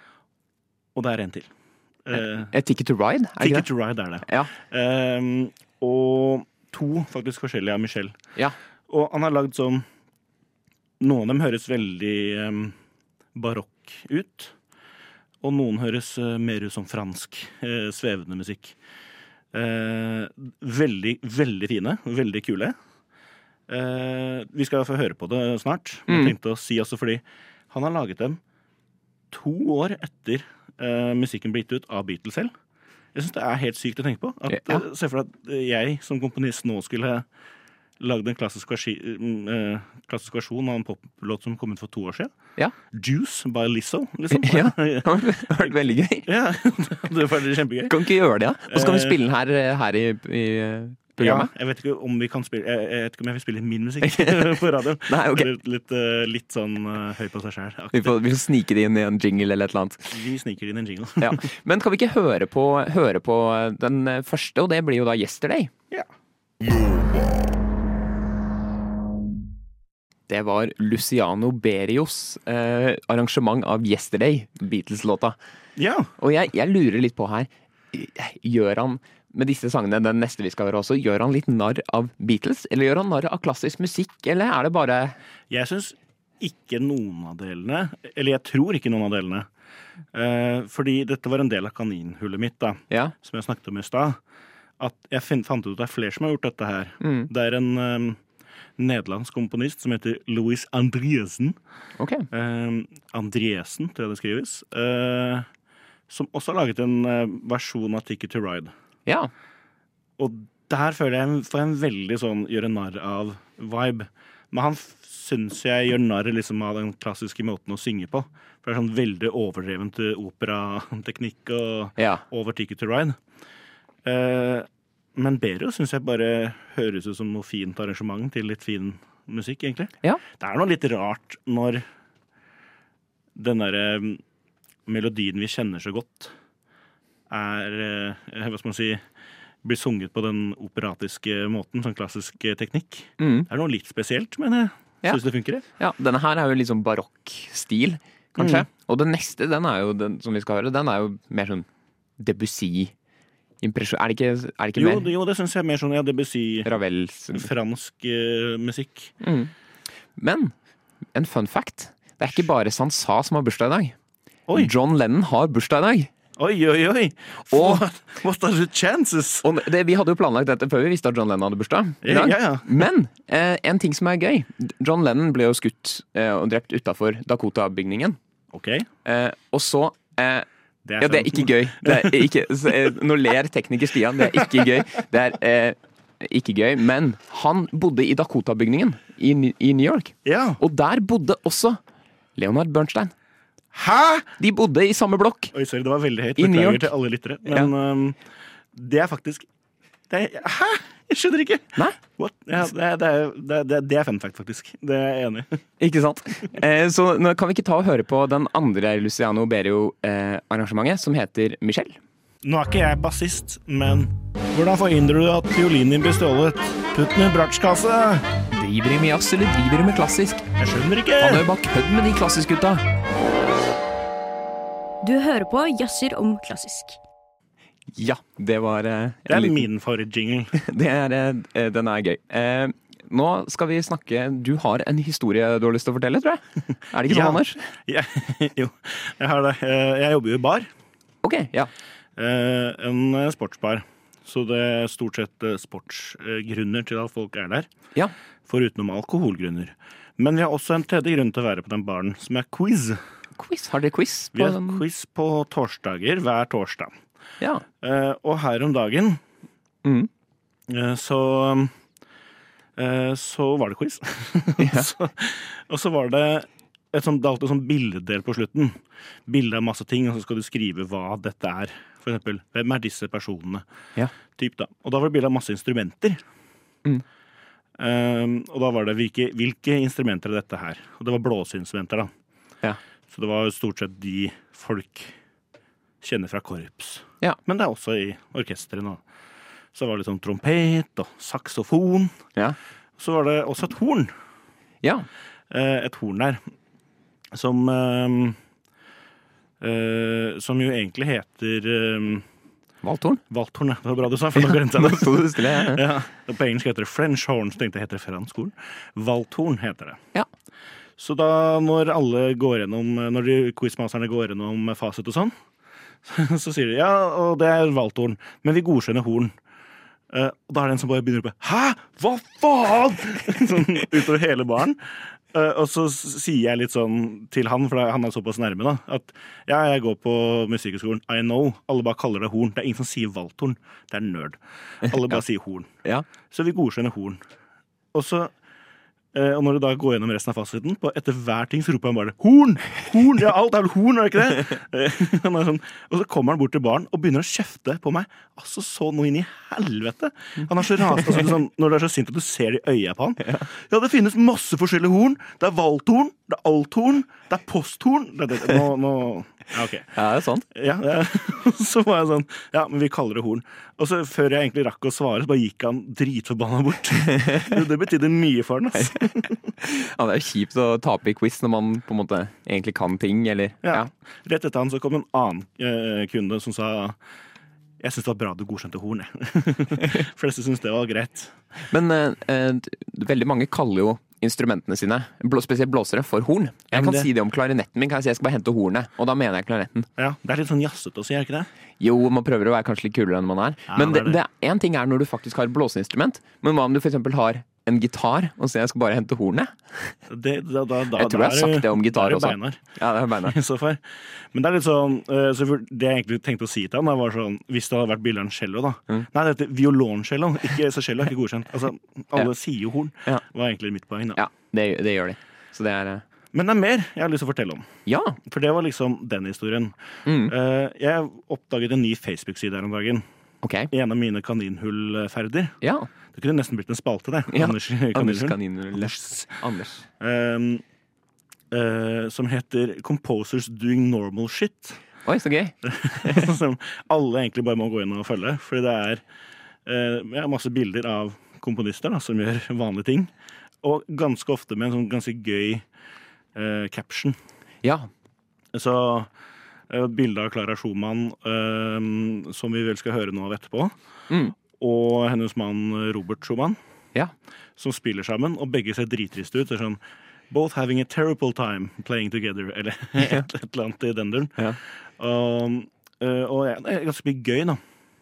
og det er en til. Eh, Eh, Ticket to Ride? Er det ikke det? Ticket to Ride er det. Ja. Ehm, og to faktisk forskjellige av Michelle. ja. Og han har lagd sånn Noen av dem høres veldig ehm, barokk ut. Og noen høres eh, mer ut som fransk eh, svevende musikk. Eh, veldig, veldig fine. Veldig kule. Eh, vi skal få høre på det snart. Men Mm. tenkte å si også fordi han har laget dem to år etter eh, musikken ble gitt ut av Beatles selv. Jeg syns det er helt sykt å tenke på. At, Ja. eh, Se for deg at jeg som komponist nå skulle lagd en klassisk, versi, mm, eh, klassisk versjon av en poplåt som kom ut for to år siden. Ja. Juice by Lizzo, liksom. Ja. Det har vært veldig gøy. Ja, det var kjempegøy. Kan vi ikke gjøre det, da? Og så kan vi Eh. spille den her, eh, her i, i eh, Ja, programmet? jeg vet ikke om vi kan spille Jeg, jeg vet ikke om jeg vil spille min musikk på radioen. Nei, ok. Eller Litt, eh, litt sånn eh, høy på Vi seg sjæl. får, vi får snike det inn i en jingle eller et eller annet. Vi sniker inn en jingle. Ja. Men kan vi ikke høre på, høre på den eh, første, og det blir jo da 'Yesterday'? Ja. Det var Luciano Berios eh, arrangement av 'Yesterday', Beatles-låta. ja. Og jeg, jeg lurer litt på her Gjør han med disse sangene den neste vi skal høre også, gjør han litt narr av Beatles? Eller gjør han narr av klassisk musikk, eller er det bare Jeg syns ikke noen av delene Eller jeg tror ikke noen av delene. Eh, fordi dette var en del av kaninhullet mitt, da, Ja. som jeg snakket om i stad. At jeg fin- fant ut at det er flere som har gjort dette her. Mm. Det er en eh, nederlandsk komponist som heter Louis Andriesen. Ok. Eh, Andriesen, tror jeg det skrives. Eh, som også har laget en eh, versjon av Ticket to Ride. Ja. Og der føler jeg får jeg en veldig sånn gjøre narr av-vibe. Men han syns jeg gjør narr liksom av den klassiske måten å synge på. For det er sånn veldig overdreven til operateknikk og ja. over Ticket to Ride. Eh, men Bero syns jeg bare høres ut som noe fint arrangement til litt fin musikk, egentlig. Ja. Det er noe litt rart når den derre mm, melodien vi kjenner så godt, er eh, Hva skal man si Blir sunget på den operatiske måten, sånn klassisk eh, teknikk. Mm. Det er noe litt spesielt, men jeg Ja. syns det funker. jeg. ja. Denne her er jo litt sånn barokk-stil, kanskje. Mm. Og den neste, den er jo den som vi skal høre, den er jo mer sånn Debussy. Impresjon Er det ikke, er det ikke Jo, mer det- jo, det syns jeg er mer sånn ja, Debussy, Ravels fransk eh, musikk. Men en fun fact. Det er ikke bare Sansa som har bursdag i dag. Oi. John Lennon har bursdag i dag. Oi, oi, oi! Og- What, what are the chances? Og det, vi hadde jo planlagt dette før vi visste at John Lennon hadde bursdag. i Ja, dag. ja, ja. Men eh, en ting som er gøy. John Lennon ble jo skutt eh, og drept utafor Dakota-bygningen. OK. Eh, og så eh, Det Ja, det er sant. ikke gøy. Det er ikke, så, eh, nå ler tekniker Stian. Det er ikke gøy. Det er eh, ikke gøy. Men han bodde i Dakota-bygningen i, Ny- i New York. Ja. Og der bodde også Leonard Bernstein. Hæ?! De bodde i samme blokk. Oi, sorry, det var veldig høyt. I New York. Beklager til alle lyttere. Men øhm, det er faktisk det er, Hæ?! Jeg skjønner ikke! Nei? What? Ja, det, er- det, er- det, er- det er fun fact, faktisk. Det er jeg enig i. Ikke sant? Eh, så nå kan vi ikke ta og høre på den andre Luciano Berio-arrangementet, som heter Michelle. Nå er ikke jeg bassist, men hvordan forhindrer du at fiolinen din blir stjålet? Putt den i bratsjkasse! Driver de med jazz, eller driver de med klassisk? Jeg skjønner ikke! Han er jo bare kødd med de klassisk-gutta. Du hører på Jazzer om klassisk. Ja, det var eh, Det en er liten- min favorittjingle. det er, eh, Den er gøy. Eh, nå skal vi snakke Du har en historie du har lyst til å fortelle, tror jeg? Er det ikke sånn, Ja. Anders? Jeg- Jo, jeg har det. Eh, Jeg jobber jo i bar. Ok, ja. Eh, En eh, sportsbar. Så det er stort sett eh, sportsgrunner til at folk er der. ja. forutenom alkoholgrunner. Men vi har også en tredje grunn til å være på den baren, som er quiz. Quiz. Har dere quiz? Vi På har den? quiz på torsdager hver torsdag. Ja. Eh, og her om dagen Mm. eh, så eh, Så var det quiz. så, og så var det et sånt, det er alltid en sånn bildedel på slutten. Bilde av masse ting, og så skal du skrive hva dette er. For eksempel, hvem er disse personene? Ja. Typ da. Og da var det bilde av masse instrumenter. Mm. Ehm, og da var det hvilke, hvilke instrumenter er dette her? Og det var blåseinstrumenter, da. Ja. Så det var stort sett de folk kjenner fra korps. Ja. Men det er også i orkesteret nå. Så var det sånn trompet og saksofon. Ja. Så var det også et horn. ja. Eh, et horn der som eh, eh, Som jo egentlig heter eh, Valthorn? valthorn. ja. Det var bra du sa, for da glemte jeg det. Sto du stille? Ja. Ja, og På engelsk heter det French horn, så tenkte jeg heter det fransk horn. Valthorn heter det. Ja. Så da når alle går gjennom, når de quizmasterne går gjennom fasit og sånn, så sier de ja, og det er valthorn, men vi godkjenner horn. Eh, og da er det en som bare begynner å rope 'hæ, hva faen?' sånn utover hele baren. Eh, og så s- sier jeg litt sånn til han, for da- han er såpass nærme, da, at ja, jeg går på Musikkhøgskolen, I know. Alle bare kaller det horn. Det er ingen som sier valthorn. Det er nerd. Alle bare sier horn. ja. Så vi godkjenner horn. Og så eh, og når du da går gjennom resten av fasiten, på etter hver ting så roper han bare 'horn! Horn!' Ja, alt er vel horn, er det ikke det? Eh, han er sånn, og så kommer han bort til baren og begynner å kjefte på meg. Altså så noe inn i helvete! Han er så rasende altså, sånn, når du er så sint at du ser det i øya på han. Ja, det finnes masse forskjellige horn. Det er valthorn, det er althorn, det er posthorn det, det, Nå, nå Ja, OK. ja, det er sant. Ja, ja. Så var jeg sånn Ja, men vi kaller det horn. Og så før jeg egentlig rakk å svare, så bare gikk han dritforbanna bort. Jo, Det betydde mye for han, ass. Ja, det er jo kjipt å tape i quiz når man på en måte egentlig kan ting, eller Ja. ja. Rett etter han så kom en annen eh, kunde som sa Jeg syns det var bra du godkjente horn, jeg. Fleste syns det var greit. Men eh, eh, veldig mange kaller jo instrumentene sine, blå, spesielt blåsere, for horn. Ja, Jeg men kan det- si det om klarinetten min. Kan jeg si jeg skal bare hente hornet? Og da mener jeg klarinetten. Ja, Det er litt sånn jazzete å si, er det ikke det? Jo, man prøver å være kanskje litt kulere enn man er. Ja, men det det, det er er én ting er når du faktisk har et blåseinstrument, men hva om du f.eks. har en gitar og si jeg skal bare hente hornet. Det, da, da, da, Jeg tror jeg har da er sagt det om gitar da er også. beinar. Ja, det er beina. i så fall. Men det er litt sånn eh, så for- Det jeg egentlig tenkte å si til han, da, var sånn Hvis det hadde vært billigere enn cello, da. Mm. Nei, det heter violoncello. Ikke, så cello er ikke godkjent. Altså, alle Ja. sier jo horn, Ja. var egentlig mitt poeng. da Ja, det, det gjør de. Så det er eh, Men det er mer jeg har lyst til å fortelle om. Ja! For det var liksom den historien. Mm. Eh, jeg oppdaget en ny Facebook-side her om dagen. Ok. I en av mine kaninhullferder. Ja. Det kunne nesten blitt en spalte, det. Ja. Anders Anders Kaninhull. Kaninrulle. Anders. Ehm, eh, som heter Composers Doing Normal Shit. Oi, så gøy. som alle egentlig bare må gå inn og følge. Fordi det er eh, ja, masse bilder av komponister da, som gjør vanlige ting. Og ganske ofte med en sånn ganske gøy eh, caption. Ja. Så eh, bilde av Klara Schumann, eh, som vi vel skal høre noe av etterpå. Mm. Og hennes mann eh, Robert Schumann, Ja. som spiller sammen. Og begge ser drittriste ut. Det er sånn Both having a terrible time playing together, eller et, et eller annet i den duren. Ja. Og, eh, og ja, det er ganske mye gøy, da.